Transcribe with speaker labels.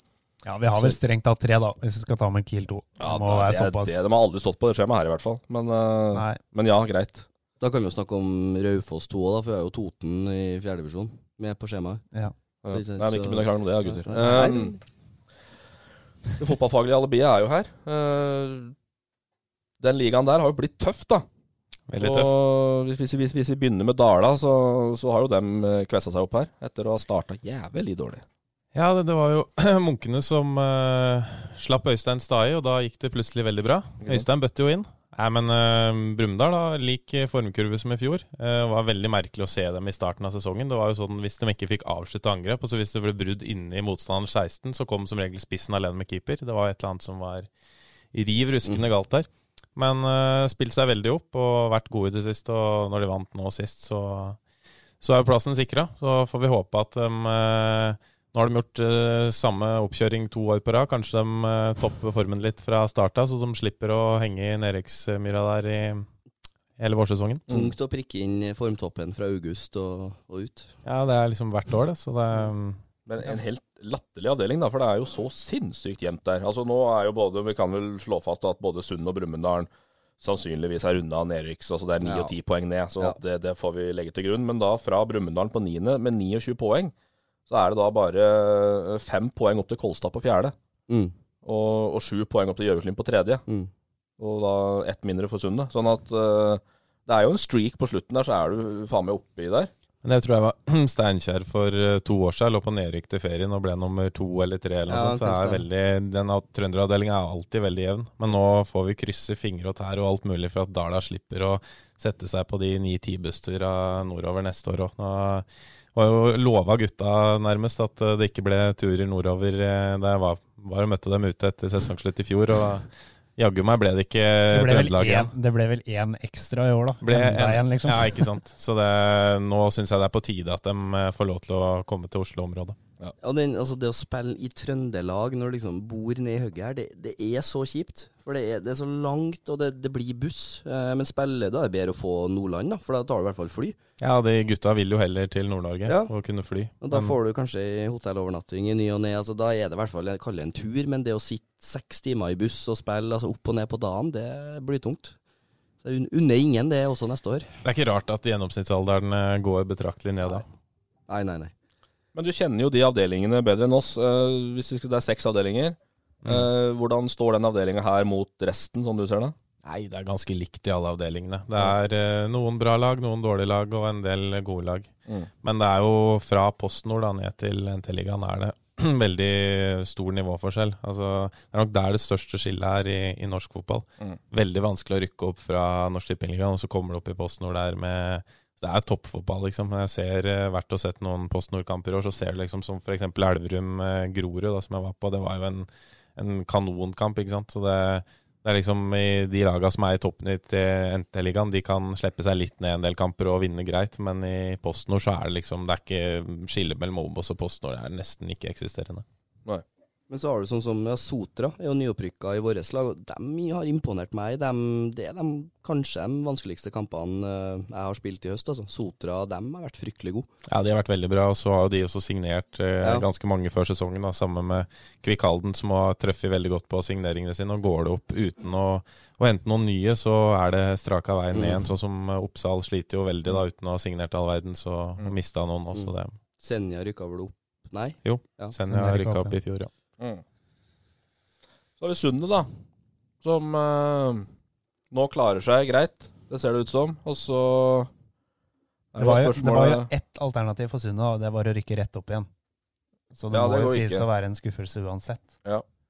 Speaker 1: ja, vi har vel strengt tatt tre, da, hvis vi skal ta med Kiel 2.
Speaker 2: ja,
Speaker 1: det må
Speaker 2: det,
Speaker 1: være
Speaker 2: er det,
Speaker 1: såpass.
Speaker 2: de har aldri stått på det skjemaet her, i hvert fall. Men, eh,
Speaker 1: Nei.
Speaker 2: men ja, greit.
Speaker 3: Da kan vi jo snakke om Raufoss 2 òg, for vi har jo Toten i fjerdedivisjon med på skjemaet.
Speaker 1: Ja.
Speaker 2: Ja.
Speaker 3: Så-
Speaker 2: Eh, Nei, men ikke begynn å krangle om det, da, gutter.
Speaker 3: Nei,
Speaker 2: Eh,
Speaker 3: nei.
Speaker 2: Det fotballfaglige alibiet er jo her. Eh, Den ligaen der har jo blitt tøff, da.
Speaker 4: Veldig tøff.
Speaker 2: Og hvis, hvis, hvis, hvis vi begynner med Dala, så, så har jo dem eh, kvessa seg opp her. Etter å ha starta jævlig dårlig.
Speaker 4: Ja, det, det var jo munkene som eh, slapp Øystein Stai, og da gikk det plutselig veldig bra.
Speaker 2: Ikke
Speaker 4: Øystein bøtte jo inn. Nei, men eh, Brumunddal, da, lik eh, formkurve som i fjor. Eh, Det var veldig merkelig å se dem i starten av sesongen. Det var jo sånn Hvis de ikke fikk avslutta angrep, og så hvis det ble brudd inne i motstanderens 16, så kom som regel spissen alene med keeper. Det var et eller annet som var riv ruskende galt der. Men uh, spilt seg veldig opp og vært gode i det siste, og når de vant nå sist, så, så er jo plassen sikra. Så får vi håpe at de eh, nå har de gjort eh, samme oppkjøring to år på rad. Kanskje de eh, topper formen litt fra starta, så de slipper å henge i nedrykksmyra der i hele vårsesongen.
Speaker 3: Tungt å prikke inn formtoppen fra august og, og ut.
Speaker 4: Ja, det er liksom hvert år, det. Så det er mm,
Speaker 2: Men en helt latterlig avdeling, da, for det er jo så sinnssykt jevnt der. Altså nå er jo både, Vi kan vel slå fast at både Sund og Brumunddal sannsynligvis er runda nedrykks. Altså det er ni
Speaker 3: Ja.
Speaker 2: og ti poeng ned, så
Speaker 3: Ja.
Speaker 2: at det, det får vi legge til grunn. Men da fra Brumunddal på niende med 29 poeng, så er det da bare eh, fem poeng opp til Kolstad på fjerde.
Speaker 3: Mm.
Speaker 2: Og, og sju poeng opp til Gjøviklyn på tredje.
Speaker 3: Mm.
Speaker 2: Og da ett mindre for Sundet. Sånn at eh, det er jo en streak på slutten der, så er du faen meg oppi der.
Speaker 4: Men jeg tror jeg var Steinkjer for eh, to år siden. Lå på nedrykk til ferien og ble nummer to eller tre. eller noe
Speaker 3: Ja,
Speaker 4: sånt. Så det er
Speaker 3: kanskje
Speaker 4: veldig, den av- trønderavdelinga er alltid veldig jevn. Men nå får vi krysse fingre og tær og alt mulig for at Dala slipper å sette seg på de ni-ti bussturene nordover neste år òg. Nå var jo lova gutta nærmest at eh, det ikke ble turer nordover eh, da jeg var, var og møtte dem ute etter sesongslutt i fjor. og Jaggu meg ble det ikke
Speaker 1: Det ble vel
Speaker 4: Trøndelag igjen.
Speaker 1: en- Det ble vel én ekstra i år, da.
Speaker 4: Ble
Speaker 1: Enda en, liksom.
Speaker 4: Ja, ikke sant. Så det, nå syns jeg det er på tide at de eh, får lov til å komme til Oslo-området.
Speaker 3: Og den, altså det å spille i Trøndelag når du liksom bor nede i hugget her, det, det er så kjipt. For det er, det er så langt, og det, det blir buss. Eh, men spille, da er det bedre å få Nordland, da, for da tar du i hvert fall fly.
Speaker 4: Ja, de gutta vil jo heller til Nord-Norge
Speaker 3: Ja.
Speaker 4: og kunne fly.
Speaker 3: Og da
Speaker 4: Men-
Speaker 3: får du kanskje hotellovernatting i ny og ne. Altså, da er det i hvert fall jeg kaller det en tur, men det å sitte seks timer i buss og spille altså opp og ned på dagen, det blir tungt. Så jeg un- unner ingen det også neste år.
Speaker 4: det er ikke rart at gjennomsnittsalderen eh, går betraktelig ned da.
Speaker 3: Nei, nei, nei.
Speaker 2: Men du kjenner jo de avdelingene bedre enn oss. eh, hvis vi skal, Det er seks avdelinger. Eh, hvordan står den avdelinga her mot resten, som du ser det?
Speaker 4: Nei, det er ganske likt i alle avdelingene. Det er eh, noen bra lag, noen dårlige lag og en del gode lag.
Speaker 2: Mm.
Speaker 4: Men det er jo fra PostNord da, ned til NT-ligaen er det veldig stor nivåforskjell. Altså, det er nok der det største skillet er i, i norsk fotball.
Speaker 2: Mm.
Speaker 4: Veldig vanskelig å rykke opp fra Norsk Tippingligaen, og så kommer du opp i PostNord der med det er toppfotball, liksom. Jeg ser eh, vært og sett noen PostNord-kamper i år, så ser du liksom som f.eks. Elverum-Grorud, eh, da, som jeg var på. Det var jo en, en kanonkamp, ikke sant. Så det, det er liksom i de laga som er i toppen i NT-ligaen, de kan slippe seg litt ned en del kamper og vinne greit, men i PostNord så er det liksom Det er ikke skille mellom Obos og PostNord er nesten ikke eksisterende.
Speaker 3: Men så har du sånn som ja, Sotra, er jo nyopprykka i vårt lag, og de har imponert meg. Dem- det er de, kanskje de vanskeligste kampene eh, jeg har spilt i høst. Altså. Sotra dem har vært fryktelig gode.
Speaker 4: Ja, de har vært veldig bra, og så har jo de også signert eh,
Speaker 3: Ja.
Speaker 4: ganske mange før sesongen, da, sammen med Kvikkhalden, som har treffet veldig godt på signeringene sine. Og går det opp uten å, å hente noen nye, så er det straka veien ned igjen. Sånn som eh, Oppsal sliter jo veldig da, uten å ha signert all verden, så mm. mista noen også det.
Speaker 3: Senja rykka vel opp? Nei?
Speaker 4: Jo,
Speaker 3: Ja.
Speaker 4: Senja
Speaker 1: Senja rykket
Speaker 4: rykka
Speaker 1: opp,
Speaker 4: opp i fjor, ja.
Speaker 2: Mm. Så har vi Sunde, da. Som eh, nå klarer seg greit. Det ser det ut som. Og så er
Speaker 1: Det var, jo, det var jo
Speaker 2: spørsmålet-
Speaker 1: ett alternativ for Sunna, og det var å rykke rett opp igjen. Så det
Speaker 2: Ja,
Speaker 1: må
Speaker 2: det
Speaker 1: jo
Speaker 2: går
Speaker 1: sies
Speaker 2: ikke.
Speaker 1: å være en skuffelse uansett.